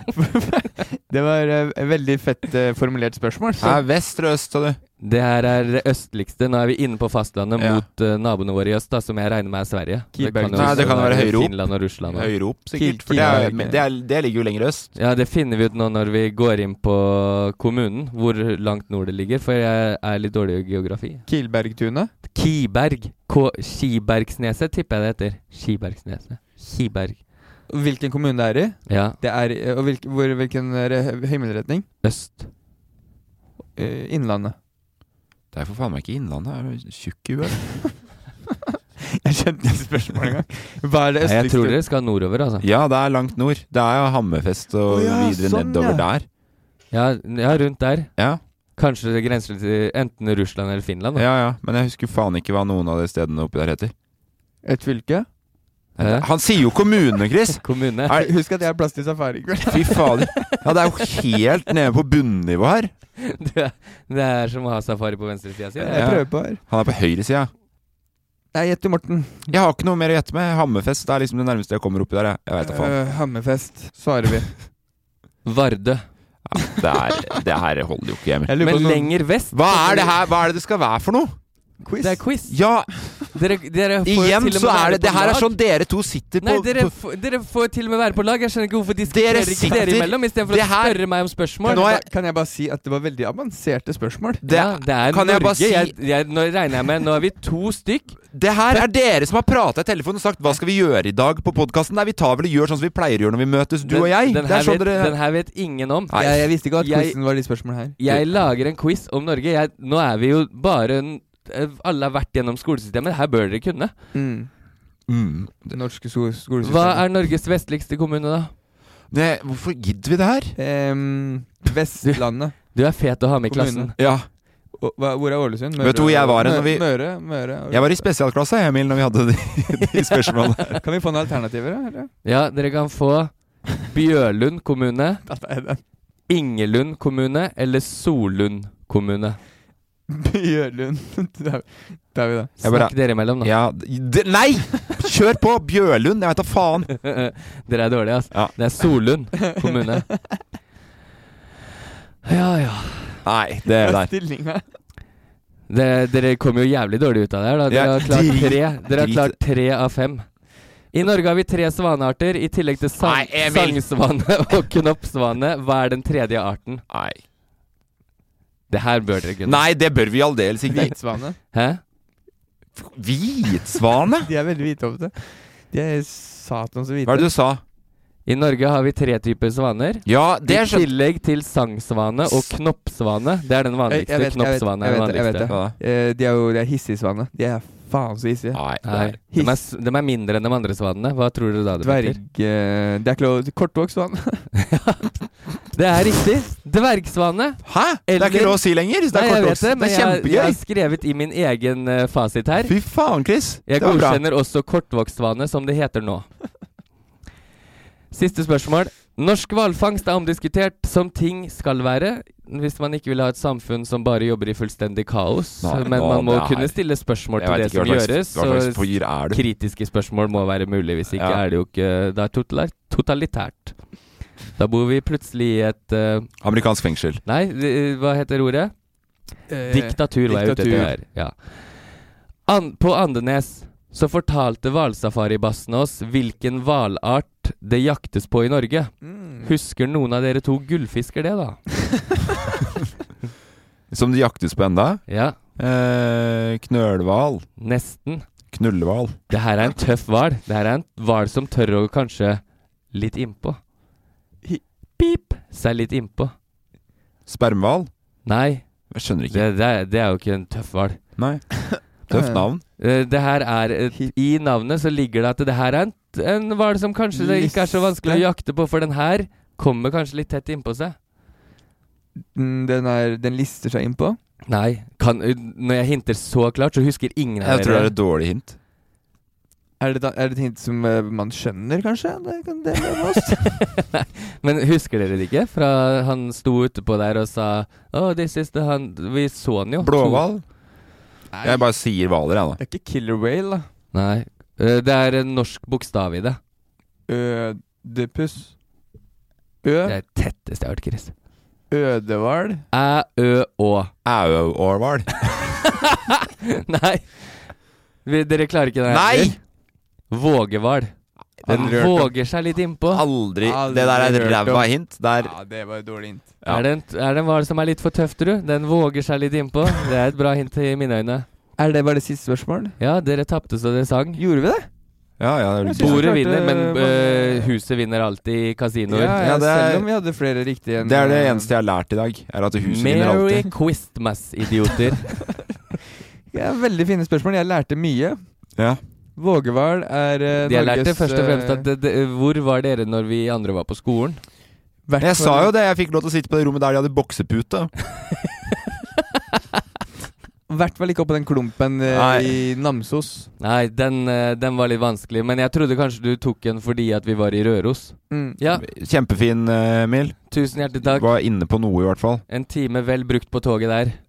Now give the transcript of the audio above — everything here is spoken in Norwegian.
Det var uh, et veldig fett uh, formulert spørsmål. Så. Hæ, vest eller øst, sa du? Det her er det østligste. Nå er vi inne på fastlandet Ja. mot uh, naboene våre i øst, da, som jeg regner med er Sverige. Kiberg- Nei, det kan være høyere opp. Finland og Russland. og- Høyere opp, sikkert. For det, er, det, er, det ligger jo lenger øst. Ja, det finner vi ut nå når vi går inn på kommunen, hvor langt nord det ligger, for jeg er litt dårlig i geografi. Kilbergtunet? Kiberg. K Kibergsneset tipper jeg det heter. Kibergsneset. Kiberg. Hvilken kommune det er i? Ja. Det er, og hvilken, hvor, hvilken himmelretning? Øst. Eh, Innlandet. Det er for faen meg ikke Innlandet. Er du tjukk i huet? Jeg skjønte ikke spørsmålet engang. Hva er det Nei, jeg tror dere skal nordover, altså. Ja, det er langt nord. Det er jo Hammerfest og oh, ja, videre sånn, nedover ja. der. Ja, ja, rundt der. Ja. Kanskje det grenser til enten Russland eller Finland. Da. ja, ja. Men jeg husker faen ikke hva noen av de stedene oppi der heter. Et fylke? Hæ? Han sier jo kommune, Chris! Kommune. Er- Husk at jeg er plass til safari i kveld. Fy fader. Ja, det er jo helt nede på bunnivå her. Det er, det er som å ha safari på venstresida si. Jeg prøver på her. Han er på høyresida. Jeg gjetter Morten. Jeg har ikke noe mer å gjette med. Hammerfest det er liksom det nærmeste jeg kommer oppi der. Jeg, jeg vet da faen. Uh, Hammerfest, svarer vi. Vardø. Ja, det, er, det her holder jo ikke, Emil. Men på sånn- lenger vest Hva er det her? Hva er det det skal være for noe? Quiz. Det er quiz. Ja, Dere, dere får igjen til og med så er det Det her er sånn dere to sitter på Nei, dere, f- dere får til og med være på lag. Jeg skjønner ikke hvorfor Dere diskuterer ikke sitter- dere imellom istedenfor Det å her- spørre meg om spørsmål. Nå er jeg- Kan jeg bare si at det var veldig avanserte spørsmål? det, ja, det er kan jeg Norge. bare si jeg, jeg, nå regner jeg med Nå er vi to stykk. Det her er dere som har prata i telefonen og sagt 'hva skal vi gjøre i dag' på podkasten. Nei, vi tar vel og gjør sånn som vi pleier å gjøre når vi møtes, du Den- og jeg. Den Det er sånn vet, dere den her vet ingen om. Nei. Jeg, jeg visste ikke at Jeg- quizen var de spørsmålene her. Jeg lager en quiz om Norge. Jeg, nå er vi jo bare en, Alle har vært gjennom skolesystemet. Her bør dere kunne. Mm. mm. Det norske sko skolesystemet. Hva er Norges vestligste kommune, da? det, Hvorfor gidder vi det her? Um, Vestlandet. Du er fet å ha med i klassen. Kommune. Ja. Hva, hvor er Ålesund? Vet du hvor jeg var vi- Møre? Møre Jeg var i spesialklasse, Emil, når vi hadde de, de spørsmålene. Kan vi få noen alternativer? da, Eller? Ja, dere kan få Bjørlund kommune, Ingelund kommune eller Solund kommune. Bjørlund. Der der er vi da. Snakk dere imellom, da. Ja, det, nei! Kjør på! Bjørlund! Jeg vet da faen. dere er dårlige, altså. Ja. Det er Solund kommune. Ja, ja. Nei, det er der. Det, dere kom jo jævlig dårlig ut av det her. da Dere har klart tre Dere har klart tre av fem. I Norge har vi tre svanearter, i tillegg til sang sangsvane og knoppsvane. Hva er den tredje arten? Nei. Det her bør dere kunne. Nei, det bør vi aldeles ikke. Hvitsvane. Hæ? Hvitsvane? De er veldig hvite. De er satans hvite. Hva er det du sa? I Norge har vi tre typer svaner. Ja, det er I tillegg til sangsvane og knoppsvane. Det er den Jeg, vanligste. jeg vet, jeg vet, Knoppsvane er den vanligste. jeg vet det. Eh, De er jo de er hissige-svane. De er faen så hissige. Nei, Nei, de er, de er mindre enn de andre svanene. Hva tror du da det Dverg... betyr? eh, Det er ikke lov Kortvokst svan. Det er riktig. Dvergsvane. Hæ? Det er ikke lov å si lenger. Det Nei, er kortvokst. det, Det er er jeg, jeg har skrevet i min egen uh, fasit her. Fy faen, Chris. Jeg Det var bra. godkjenner også kortvokstvane, som det heter nå. Siste spørsmål. Norsk hvalfangst er omdiskutert som ting skal være, hvis man ikke vil ha et samfunn som bare jobber i fullstendig kaos. Nei, Men nå, man må kunne stille spørsmål til det som gjøres. Så kritiske spørsmål må være mulig, hvis ikke Ja. er det jo ikke Det er totalitært. Da bor vi plutselig i et uh, Amerikansk fengsel. Nei, hva heter ordet? Eh, Diktatur var jeg ute etter her. Ja. An på Andenes så fortalte hvalsafaribassen oss hvilken hvalart det jaktes på i Norge. Mm. Husker noen av dere to gullfisker det, da? Som det jaktes på enda. Ja, Eh, knølhval. nesten. Knullhval. Det her er en tøff hval. Det her er en hval som tør å kanskje litt innpå. Pip! Seg litt innpå. Spermhval. Nei, Jeg skjønner det, ikke. det, er, det er jo ikke en tøff hval. Nei. Tøft navn. Eh, Det her er et, I navnet så ligger det at det her er en, hval som kanskje det ikke er så vanskelig å jakte på, for den her kommer kanskje litt tett innpå seg. Mm, Den, er, den lister seg innpå. Nei, kan, uh, når jeg hinter så klart, så husker ingen av Jeg tror det er et dårlig hint. Er det, da, er det ting som eh, man skjønner, kanskje? Det kan dele med oss. Men husker dere det ikke? Fra han sto utepå der og sa Oh, this is the han Vi så han jo. Blåhval? Jeg bare sier hvaler, jeg, da. det er ikke killer whale, da. Nei. Uh, Det er en norsk bokstav i det. Ødepus. Ø. Det er det tetteste jeg har hørt, Chris. Ødehval. Æ, ø, å. Auårhval. Nei. Vi, dere klarer ikke det? Nei! Heller? Vågehval. Den ah, våger seg litt innpå. Aldri. Aldri Det der er et ræva hint. Der Ja, det var et dårlig hint. Ja. Er det en, er det en hval som er litt for tøff, tror du? Den våger seg litt innpå. Det er et bra hint i mine øyne. Er det bare det siste spørsmål? Ja, dere tapte så dere sang. Gjorde vi det? Ja, ja, Bordet vinner, men mange- øh, huset vinner alltid i kasinoer. Ja, ja, er- selv om vi hadde flere riktige enn Det er det eh, eneste jeg har lært i dag. Er at huset vinner alltid. Merry. Christmas, idioter. Ja, veldig fine spørsmål. Jeg lærte mye. Ja. Vågehval er uh, De har lært det først og fremst eh, at det, det, Hvor var dere når vi andre var på skolen? hvert Jeg sa jo det, jeg fikk lov til å sitte på det rommet der de hadde boksepute. I hvert fall ikke oppå den klumpen uh, i Namsos. Nei, den, uh, den var litt vanskelig. Men jeg trodde kanskje du tok en fordi at vi var i Røros. Mm. Ja, Kjempefin, eh, Emil. tusen hjertelig takk. Du Var inne på noe, i hvert fall. En time vel brukt på toget der.